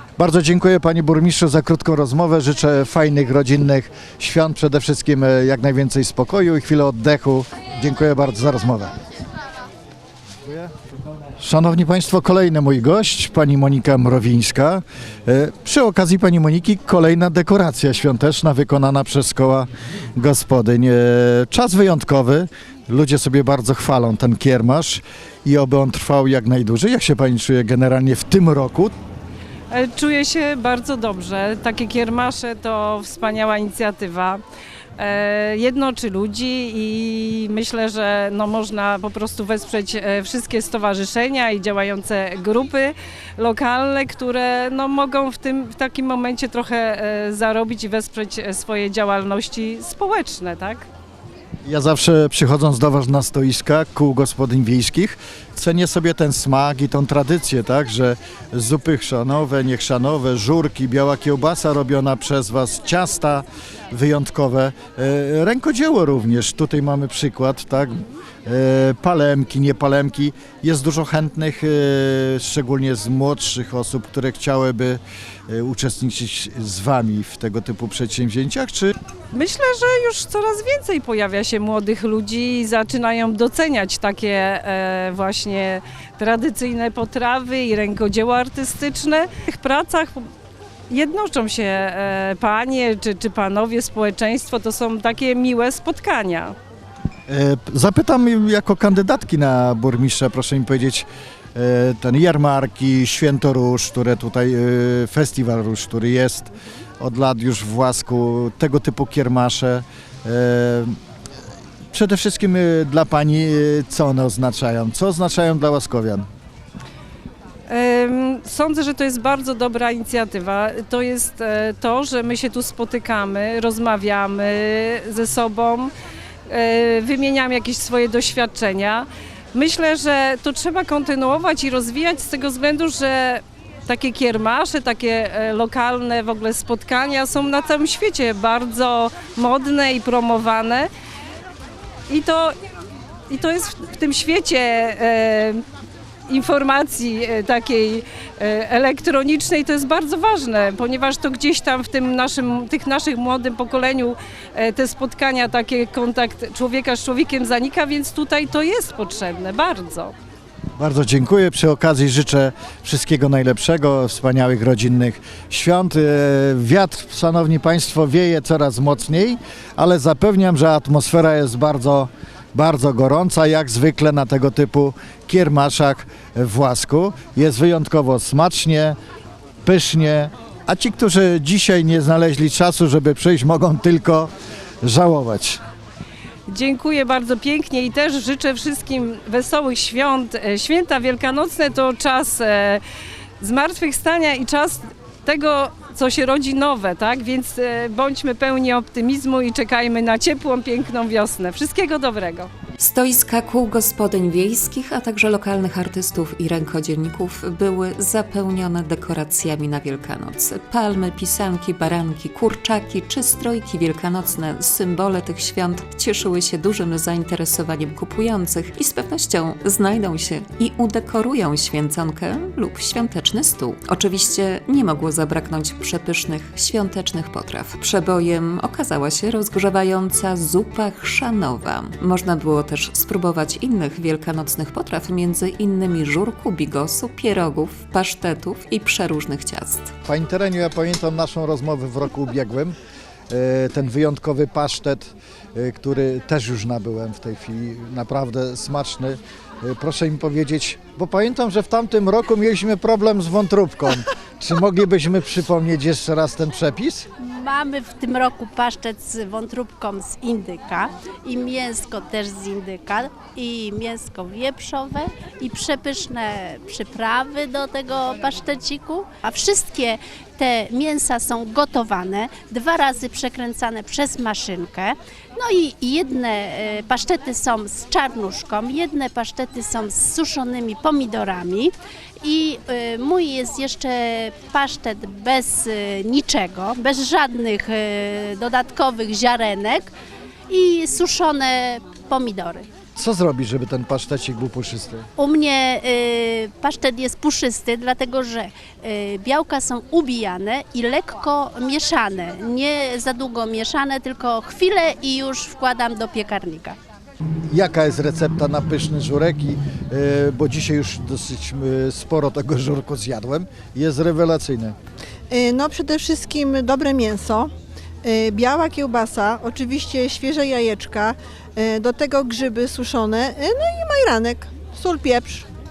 Bardzo dziękuję Panie Burmistrzu za krótką rozmowę. Życzę fajnych, rodzinnych świąt, przede wszystkim e, jak najwięcej spokoju i chwilę oddechu. Dziękuję bardzo za rozmowę. Szanowni Państwo, kolejny mój gość, Pani Monika Mrowińska. E, Przy okazji Pani Moniki kolejna dekoracja świąteczna wykonana przez koła gospodyń. E, Czas wyjątkowy. Ludzie sobie bardzo chwalą ten kiermasz i oby on trwał jak najdłużej. Jak się Pani czuje generalnie w tym roku? E, Czuję się bardzo dobrze. Takie kiermasze to wspaniała inicjatywa. E, Jednoczy ludzi i myślę, że no można po prostu wesprzeć e, wszystkie stowarzyszenia i działające grupy lokalne, które no mogą w, tym, w takim momencie trochę zarobić i wesprzeć swoje działalności społeczne, tak? Ja zawsze przychodząc do Was na stoiska kół gospodyń wiejskich, cenię sobie ten smak i tą tradycję, tak, że zupy chrzanowe, niechrzanowe, żurki, biała kiełbasa robiona przez Was, ciasta wyjątkowe, e, rękodzieło również, tutaj mamy przykład, tak, e, palemki, nie palemki, jest dużo chętnych, e, szczególnie z młodszych osób, które chciałyby uczestniczyć z Wami w tego typu przedsięwzięciach, czy Myślę, że już coraz więcej pojawia się młodych ludzi i zaczynają doceniać takie e, właśnie tradycyjne potrawy i rękodzieło artystyczne. W tych pracach jednoczą się e, panie czy, czy panowie, społeczeństwo. To są takie miłe spotkania. E, Zapytam jako kandydatki na burmistrza, proszę mi powiedzieć, e, ten jarmarki, Święto Róż, które tutaj, festiwal Róż, który jest od lat już w Łasku, tego typu kiermasze. Przede wszystkim e, dla Pani, e, co one oznaczają? Co oznaczają dla Łaskowian? Sądzę, że to jest bardzo dobra inicjatywa. To jest e, to, że my się tu spotykamy, rozmawiamy ze sobą, e, wymieniamy jakieś swoje doświadczenia. Myślę, że to trzeba kontynuować i rozwijać z tego względu, że takie kiermasze, takie e, lokalne w ogóle spotkania są na całym świecie bardzo modne i promowane. I to, i to jest w, tym świecie e, informacji e, takiej e, elektronicznej to jest bardzo ważne, ponieważ to gdzieś tam w tym naszym, tych naszych młodym pokoleniu e, te spotkania, takie kontakt człowieka z człowiekiem zanika, więc tutaj to jest potrzebne bardzo. Bardzo dziękuję. Przy okazji życzę wszystkiego najlepszego, wspaniałych rodzinnych świąt. E, Wiatr, szanowni państwo, wieje coraz mocniej, ale zapewniam, że atmosfera jest bardzo, bardzo gorąca, jak zwykle na tego typu kiermaszach w Łasku. Jest wyjątkowo smacznie, pysznie, a ci, którzy dzisiaj nie znaleźli czasu, żeby przyjść, mogą tylko żałować. Dziękuję bardzo pięknie i też życzę wszystkim wesołych świąt. E, Święta wielkanocne to czas e, zmartwychwstania i czas tego, co się rodzi nowe, tak? Więc e, bądźmy pełni optymizmu i czekajmy na ciepłą, piękną wiosnę. Wszystkiego dobrego. Stoiska kół gospodyń wiejskich, a także lokalnych artystów i rękodzielników były zapełnione dekoracjami na Wielkanoc. Palmy, pisanki, baranki, kurczaki czy strojki wielkanocne, symbole tych świąt, cieszyły się dużym zainteresowaniem kupujących i z pewnością znajdą się i udekorują święconkę lub świąteczny stół. Oczywiście nie mogło zabraknąć przepysznych świątecznych potraw. Przebojem okazała się rozgrzewająca zupa chrzanowa. Można było też spróbować innych wielkanocnych potraw, między innymi żurku, bigosu, pierogów, pasztetów i przeróżnych ciast. Pani Tereniu, ja pamiętam naszą rozmowę w roku ubiegłym. E, Ten wyjątkowy pasztet, e, który też już nabyłem w tej chwili, naprawdę smaczny. E, Proszę mi powiedzieć, bo pamiętam, że w tamtym roku mieliśmy problem z wątróbką. Czy moglibyśmy przypomnieć jeszcze raz ten przepis? Mamy w tym roku pasztet z wątróbką z indyka i mięsko też z indyka i mięsko wieprzowe i przepyszne przyprawy do tego paszteciku. A wszystkie te mięsa są gotowane, dwa razy przekręcane przez maszynkę. No i jedne e, pasztety są z czarnuszką, jedne pasztety są z suszonymi pomidorami i y, mój jest jeszcze pasztet bez y, niczego, bez żadnych dodatkowych ziarenek i suszone pomidory. Co zrobić, żeby ten pasztecik był puszysty? U mnie y, pasztet jest puszysty, dlatego że y, białka są ubijane i lekko mieszane. Nie za długo mieszane, tylko chwilę i już wkładam do piekarnika. Jaka jest recepta na pyszny żurek? I, e, bo dzisiaj już dosyć e, sporo tego żurku zjadłem. Jest rewelacyjny. Y, No przede wszystkim dobre mięso, y, biała kiełbasa, oczywiście świeże jajeczka, y, do tego grzyby suszone, y, no i majranek, sól, pieprz.